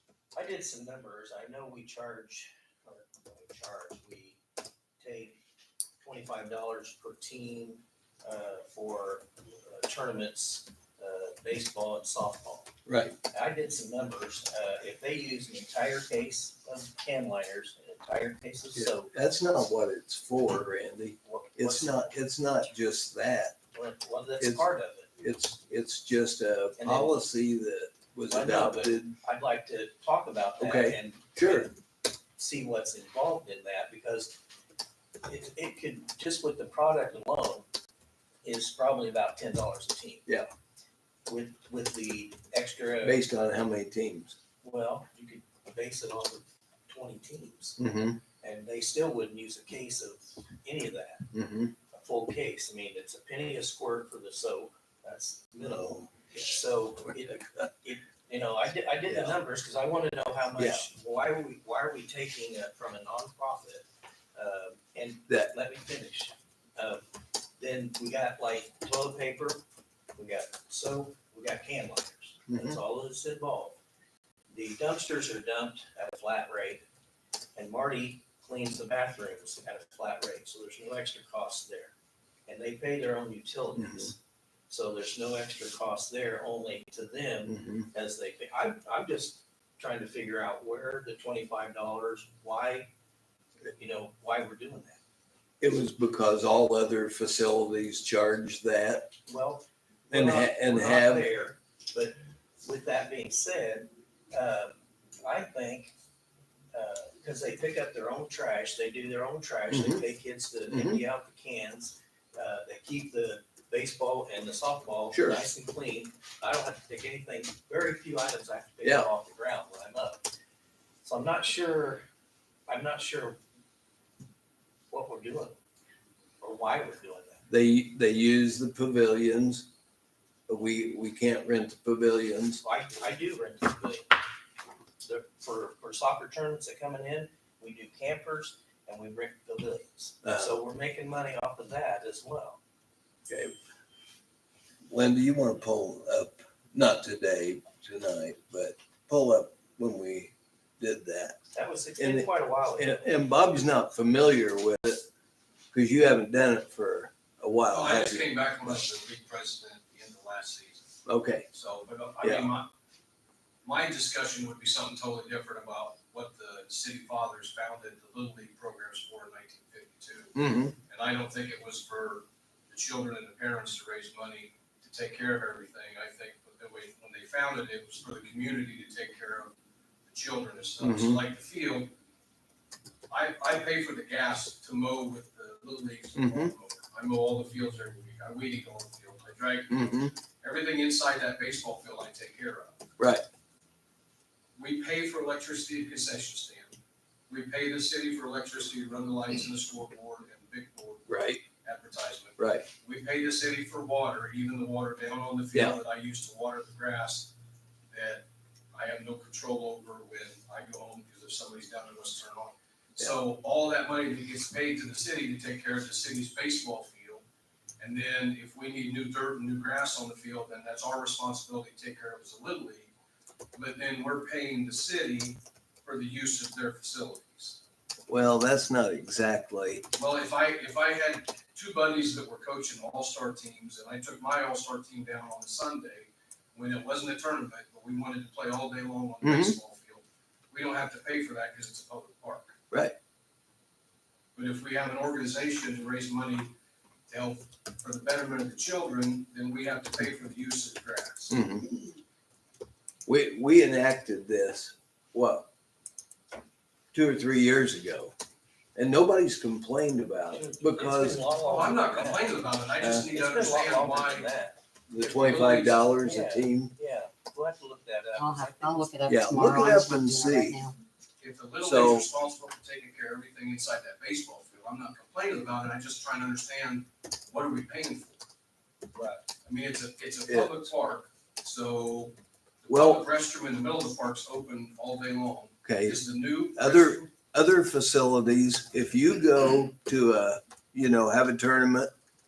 I did some numbers. I know we charge, or we charge, we take twenty-five dollars per team, uh, for uh, tournaments, uh, baseball and softball. Right. I did some numbers. Uh, if they use an entire case of can liners, an entire case of soap. That's not what it's for, Randy. what- It's what's- not, it's not just that. what- Well, that's it's- part of it. It's, it's just a then- policy that was I know, but- adopted. I'd like to talk about that Okay. and Sure. see what's involved in that because it, it could, just with the product alone, is probably about ten dollars a team. Yeah. With, with the extra, Based on how many teams. well, you could base it on twenty teams Mm-hmm, and they still wouldn't use a case of any of that, mm-hmm. a full case. I mean, it's a penny a squirt for the soap. That's minimal. So it, Mm-hmm. You know, I did, I did the Yeah. numbers because I want to know how Yeah. much, why are we, why are we taking uh, from a nonprofit? Uh, and That- let me finish. Uh, Then we got like toilet paper, we got soap, we got can liners. Mm-hmm. That's all that's involved. The dumpsters are dumped at a flat rate and Marty cleans the bathrooms at a flat rate, so there's no extra cost there. And they pay their own utilities, Mm-hmm. so there's no extra cost there, only to them Mhm. as they think. I'm, I'm just trying to figure out where the twenty-five dollars, why, you know, why we're doing that. It was because all other facilities charge that Well. we're and, not- ha- and we're not have, there, But with that being said, um, I think, uh, cause they pick up their own trash, they do their own trash, they Mhm. pay kids to Mhm. empty out the cans. Uh, they keep the baseball and the softball Sure. nice and clean. I don't have to pick anything, very few items I have to pick Yeah. up off the ground when I'm up. So I'm not sure, I'm not sure what we're doing or why we're doing that. they, they use the pavilions. We, we can't rent the pavilions. So I, I do rent the pavilion. The, for, for soccer tournaments that coming in, we do campers and we rent pavilions. Uh-huh. So we're making money off of that as well. Okay. Linda, you want to pull up, not today, tonight, but pull up when we did that. That was, it's And been it- quite a while Oh, And, ago. and Bob's not familiar with it because you haven't done it for a while, Oh, Well, I have just you? came back from the league president at the end of last season, Okay, so, but uh, Yeah. I mean, my, my discussion would be something totally different about what the city fathers founded the Little League programs for in nineteen fifty-two. hmm And I don't think it was for the children and the parents to raise money to take care of everything. I think that the way, when they founded it, it was for the community to take care of the children and stuff. So Mhm. like the field, I, I pay for the gas to mow with the Little League's lawn mower. I mow all the fields every week. I weed eat all the fields. I drag hmm everything inside that baseball field I take care of. Right. We pay for electricity at concession stand. We pay the city for electricity to run the lights and the scoreboard and the big board right, advertisement. right. We pay the city for water, even the water down on the field that I use to water the grass that I have no control over when I go home because if somebody's down, it must turn on. So all that money that gets paid to the city to take care of the city's baseball field. And then if we need new dirt and new grass on the field, then that's our responsibility to take care of as a Little League. But then we're paying the city for the use of their facilities. Well, that's not exactly, Well, if I, if I had two buddies that were coaching all-star teams, and I took my all-star team down on a Sunday, when it wasn't a tournament, but we wanted to play all day long on the Mhm. baseball field, we don't have to pay for that because it's a public park. Right. But if we have an organization to raise money to help for the betterment of the children, then we have to pay for the use of the grass. mhm. We, we enacted this, what, two or three years ago. And nobody's complained about it It's been because a lot Well, I'm longer not than that. complaining about it, I just It's need to been a understand lot longer than why, that. the twenty-five dollars a Yeah. team. Yeah, we'll have to look that up. I'll have, I'll look it up Yeah, tomorrow. look it I'm up just and looking see. at it right now. if the Little So- League's responsible for taking care of everything inside that baseball field, I'm not complaining about it, I'm just trying to understand, what are we paying for? Right. I mean, it's a, it's a Yeah. public park, so the Well- public restroom in the middle of the park's open all day long. Okay, Is the new Other- restroom- other facilities, if you go to a, you know, have a tournament